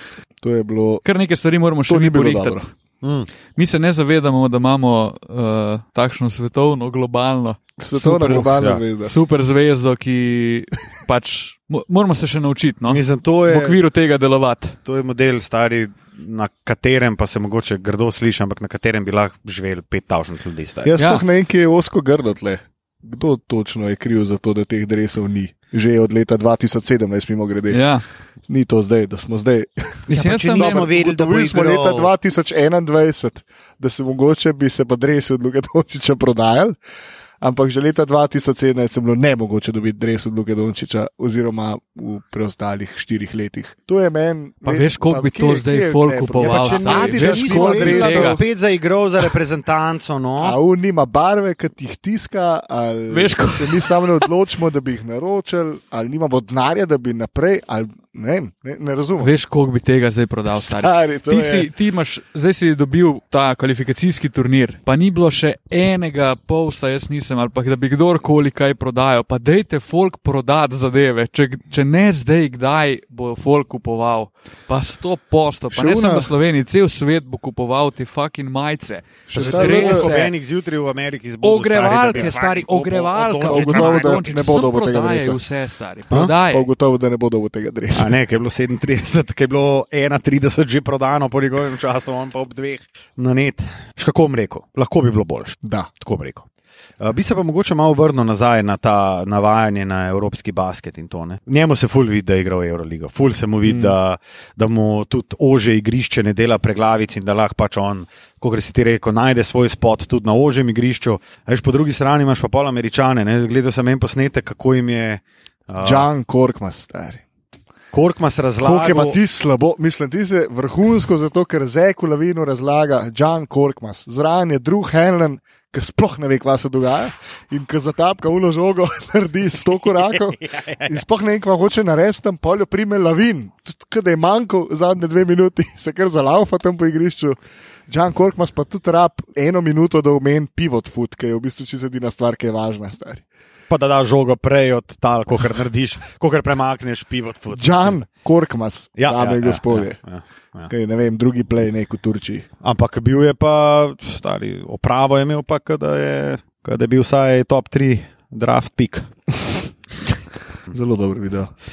To je bilo. kar nekaj stvari moramo še To ni mi bilo porihtati. dobro. Mm. Mi se ne zavedamo, da imamo uh, takšno svetovno, globalno, Svetovna Super, globalna ja. ja. veda. super zvezdo, ki pač mo- moramo se še naučiti no? Mislim, to v je, okviru tega delovati. to je model stari, na katerem pa se mogoče grdo sliši, ampak na katerem bi lahko živel 5000 ljudi. stari. Jaz ja. Ja. ne vem, kje je osko grlo tle. Kdo točno je kriv za to, da teh drevesov ni? Že od leta 2017, mimo grede. Ja. Ja. Ni to zdaj, da smo zdaj. Mislim, Ja, pa jaz če sem nismo dobro, vedeli, da bo Ugotovili smo igral. leta 2021, da se mogoče bi se pa drevesi od Luka Dončiča prodajali. Ampak že leta 2017 je bilo nemogoče dobiti dreves od Luka Dončiča, oziroma v preostalih štirih letih. To je meni. Pa veš, koliko bi kje- to kje zdaj je folk tule problem? kupoval, Ja, pa če stari? Adidas Veš, nima nismo koliko vedeli, da drevesov, so tega. spet zaigral za reprezentanco. A No? on nima barve, ki jih tiska, ali Veš, ko- se mi samo ne odločimo, da bi jih naročili, ali nimamo denarja, da bi naprej, ali Ne, vem, ne, ne razumem. Veš, koliko bi tega zdaj prodal, stari. Stari, to Ti, je- si, ti imaš, zdaj si dobil ta kvalifikacijski turnir, pa ni bilo še enega posta, jaz nisem, ali pa da bi kdorkoli kaj prodajal. Pa dejte folk prodati zadeve, če, če ne zdaj, kdaj bo folk kupoval. Pa sto posto, pa Še ne samo una- v Sloveniji, cel svet bo kupoval te fucking majice. Še Že zdaj zelo bodo- ob enih zjutraj v Ameriki zbudil. Ogrevalke, stari, ogrevalke, Bo gotovo, da ne bo dobil tega dresa. Vse, stari, prodaj. Pa gotovo, da ne bo dobil tega drevesa. A ne, ki je bilo 37, ki je bilo 31 že prodano po njegovem času, on pa ob dveh na net. Še kako bom rekel, lahko bi bilo boljše. Da. Tako bom rekel. Eh, Bi se pa mogoče malo vrnil nazaj na ta navajanje na evropski basket in to. Ne? Njemu se ful vidi, da je igral Euroligo, ful se mu vidi, mm. da, da mu tudi ože igrišče ne dela preglavic in da lahko pač on, kot si ti rekel, najde svoj spot tudi na ožem igrišču. A Veš, po drugi strani imaš pa pol američane. Ne? Gledal sem en posnetek, kako jim je. Uh, John Korkma, stari. Korkmas Koliko razlagal, ima ti slabo, mislim, ti se vrhunsko, zato ker zeku lavino razlaga John Korkmas. Zraven je drug Henlen, ki sploh ne ve, kva se dogaja in ki zatapka ulo žogo, naredi sto korakov in sploh ne ve, kva hoče narediti, tam poljo prime lavin. Tudi, kad je manjkal zadnje dve minuti, se kar zalaufa tam po igrišču. John Korkmas pa tudi rab eno minuto, da omeni pivot foot, ki je v bistvu čisto edina stvar, ki je važna, stari. pa da daš žogo prej od tal, ko kar narediš, ko kar premakneš pivo. John Korkmas, ja, dame in gospodje. Ja, ja, ja. Kaj, ne vem, drugi play nek v Turčiji. Ampak bil je pa, stari, opravo je imel, pa kot da je, kot da je bil vsaj top 3 draft pik. Zelo dober video.